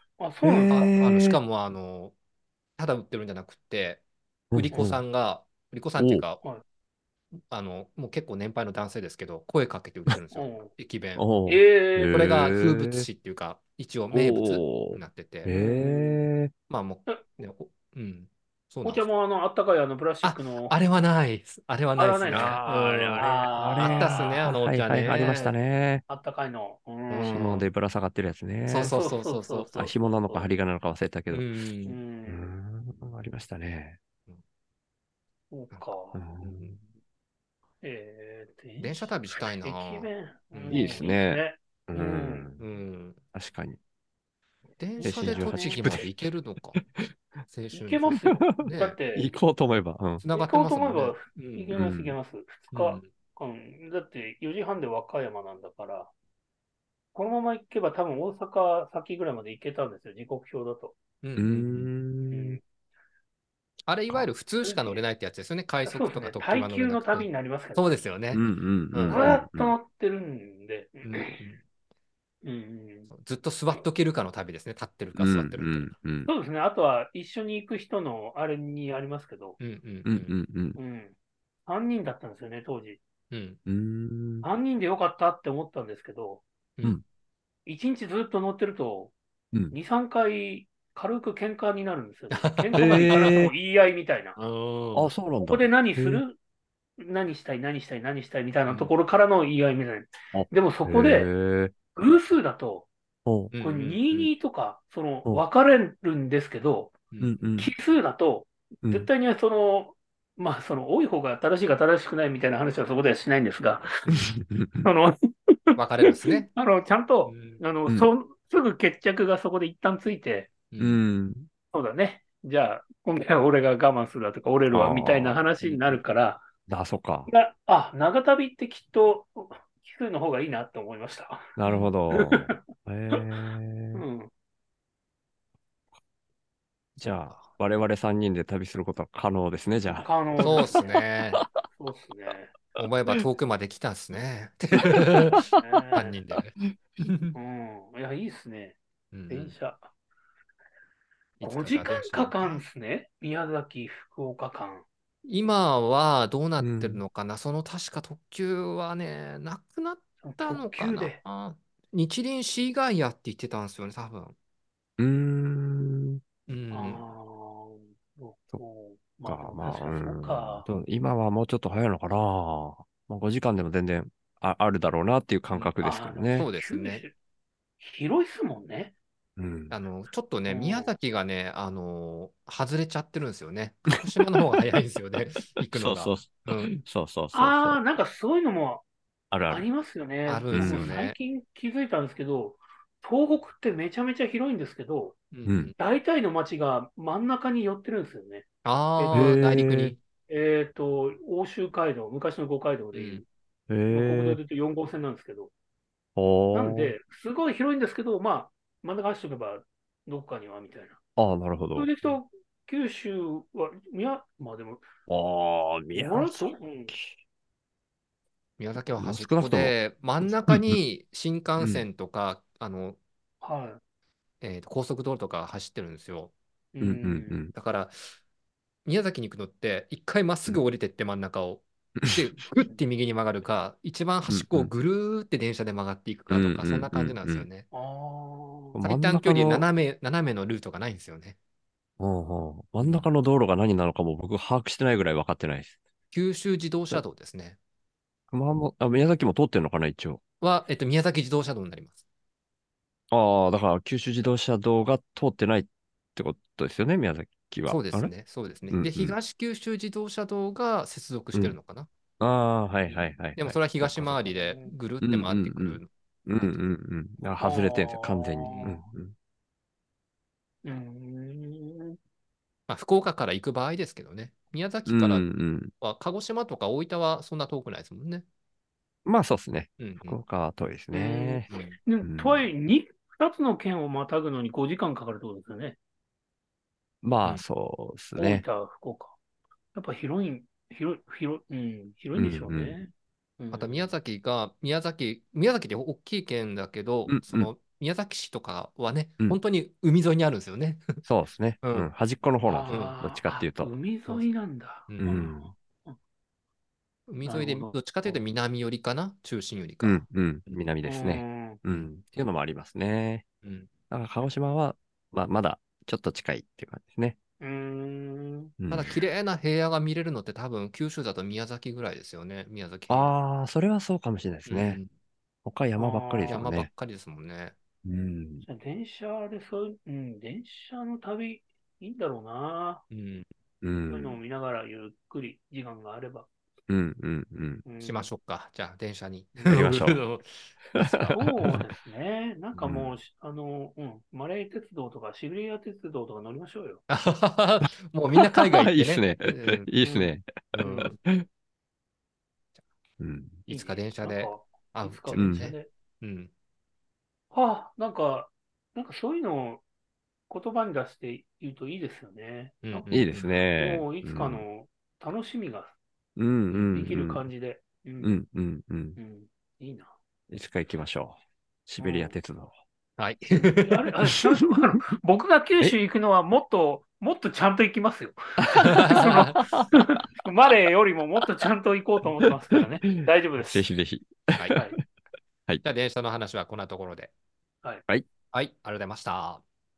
あ、そうなんだ。ああへーのしかもあの、ただ売ってるんじゃなくて、売り子さんが、売り子さんっていうかおはい、あのもう結構年配の男性ですけど、声かけて売ってるんですよ、う駅弁。うん。こおーえへえーれが風物詩っていうか、一応名物おになってて、えまあもう、ね、おうん、そうなおんですよ茶もあの、あったかいあの、プラスチックの。あれはないです。あれはないですね。あれあれうあれんあれあったっすね、あのおはい茶はね。い、ありましたね。あったかいの。うんうん紐でぶら下がってるやつね。そうそうそうそうそう。あ、紐なのか針金なのか忘れたけう。ど。うんうんーん。ん、ありましたね。そうか。うんえー、電車旅したいな駅弁うんいいですね。ううん。んうん。確かに。電車で栃木まで行けるのか。 青春行けますよ。ねだって、行こうと思えば。うん。繋がってますもんね。行こうん行けます、行けます。う2ん日間、だって4時半で和歌山なんだから、このまま行けば多分大阪先ぐらいまで行けたんですよ、時刻表だと。うんうー。うんんあれ、いわゆる普通しか乗れないってやつですよね。快そう速ですとねか、特急が耐乗久れなのく旅て。になりますからそうですよねうん。うんうん。ずーっとうん乗ってるんで、ううんんうんずっと座っとけるかの旅ですね。立ってるか座ってるみたいな。うんうんそうですね、あとは一緒に行く人のあれにありますけど、うんうんうんうんうんうん、3人だったんですよね、当時。うんうんうん。 3人でよかったって思ったんですけど、うん1日ずっと乗ってると、うん2、3回軽く喧嘩になるん ですよ、ね。喧嘩なからの言い合い みたいな。あーあ、そうなんだ。ここで何する何したい、何したい、何したいみたいなところからの言い合いみたいなあ。でもそこへで、ー偶数だと、おううんこれ22とか、その、うん分かれるんですけど、うんうん奇数だと、うん絶対にその、まあ、その、多い方が正しいか正しくないみたいな話はそこではしないんですが、あの、分かれるんですね。あの、ちゃんと、うあの、うん そすぐ決着がそこで一旦ついて、んう。ん。そうだね。じゃあ、今回は俺が我慢するわとか、折れるあわーみたいな話になるから、あ、そっか。があ、長旅ってきっと、奇数の方がいいなって思いました。なるほど。へうーん。じゃあ、我々3人で旅することは可能ですね、じゃあ。あの、そうですね。 そうっすね。思えば遠くまで来たんです ね。3人で。うん。いや、いいっすね。うん電車。いつ5か時間電車かかんっすね。宮崎、福岡間。今はどうなってるのかな、その確か特急はね、なくなったのか特急で。な。日輪市以外やって言ってたんですよね、多分。うーん。うんああ、そうまか、あ、まあ、確かにそうか。うん。今はもうちょっと早いのかな。まあ、5時間でも全然ああるだろうなっていう感覚ですけどあね。そうですね九州。広いっすもんね。うんあの、ちょっとね、うん宮崎がね、あの、外れちゃってるんですよね。鹿児島の方が早いんですよ ね、行くそのうが。そう。うんそうそうそうそう。ああ、なんかそういうのもあるあある。りますよね。あるんですよ僕ね最近気づいたんですけど、東北ってめちゃめちゃ広いんですけど、うんうん大体の町が真ん中に寄ってるんですよね。あへあ、ー内陸に。えっと、欧州街道、昔の五街道でいう、へまあ国道えで。言うと4号線なんですけど、おーなんで、すごい広いんですけど、まあ、真ん中走っておけば、どっかにはみたいな。ああ、なるほど。それでいくと、九州は、宮、まあでも、ああ、宮あれ崎。どうん宮崎はまあ端っ少なこくともで、真ん中に新幹線とか、あの、はえーと高速道路とか走ってるんですよ。い。うんうんうん。だから、宮崎に行くのって、一回まっすぐ降りてって真ん中 を。で、ぐって右に曲がるか、一番端っこをぐるーって電車で曲がっていくかとか、うんそんな感じなんですよね。ああ。うん最短距離真ん中の斜め、斜めのルートがないんですよね。うんうん真ん中の道路が何なのかも僕把握してないぐらい分かってないです。九州自動車道ですね。熊本、あ、宮崎も通ってるのかな、一応。は、えっと、宮崎自動車道になります。ああ、だから九州自動車道が通ってないってことですよね、宮崎は。そうですあれ。ね。そうですね。うんうんで、東九州自動車道が接続してるのかな。ああ、はいはいはい。でも、それは東回りでぐるって回ってくる。うんうんうん。あ、外れてるんですよ、完全に。あーうんうんうーん。まあ、福岡から行く場合ですけどね。宮崎うんかうらん。は、鹿児島とか大分はそんな遠くないですもんね。まあそうですね。うん、う福ん岡は遠いですね。うんでうんも、とはいえ、に2つの県をまたぐのに5時間かかるってことですよね。まうんあそうです大ね。分、福岡。やっぱ広い、広い、広い、うん、広いんでしょうね。また宮崎崎が、宮崎、宮崎って大きい県だけどうんう、んその宮崎市とかはねう、ん本当に海沿いにあるんですよね。そうですね。ううんん。端っこの方なんですあよ。どっちかっていうと。海沿いなんだ。うんうん海沿いで、なるどほどっちかというと南寄りかな、中心よりか。うんうん。南ですね。ね。うん。っていうのもありますね。うんだから鹿児島は、まあまだちょっと近いっていう感じですね。うーん。うんただ、綺麗な平野が見れるのって多分、九州だと宮崎ぐらいですよね、宮崎県。ああ、それはそうかもしれないですね。うん他山ばっかりですも山んばっね。かりですもんね。うん。じゃあ電車でそういう、うん、電車の旅、いいんだろうな。うんうそういうのをん。見ながらゆっくり時間があれば。うん、うん、うん。うんしましょうか。じゃあ、電車に。やりましょそうですね。なんかもう、あの、うん、マレー鉄道とかシルリア鉄道とか乗りましょうよ。 もうみんな海外行ってね。 いいっすねうん。いいですね。うん うん。いつか電車なんでか会ういっつてかい電う車ね。で。うん。はあ、なんか、なんかそういうのを言葉に出して言うといいですよね。うんなんかいいですね。もういつかの楽しみがうん、うん、うん。できる感じで。う。うんん、うん、うん。うん。いいな。いつか行きましょう。シベリア鉄道。はい。 あれ、あれ、ちゃんとあの僕が九州行くのはもっと、もっとちゃんと行きますよ。はマレーよりももっとちゃんと行こうと思ってますから ね。大丈夫です。ぜひぜひ。い。はい。じゃあ、電車の話はこんなところで。はいはい。はい、ありがとうございました。あ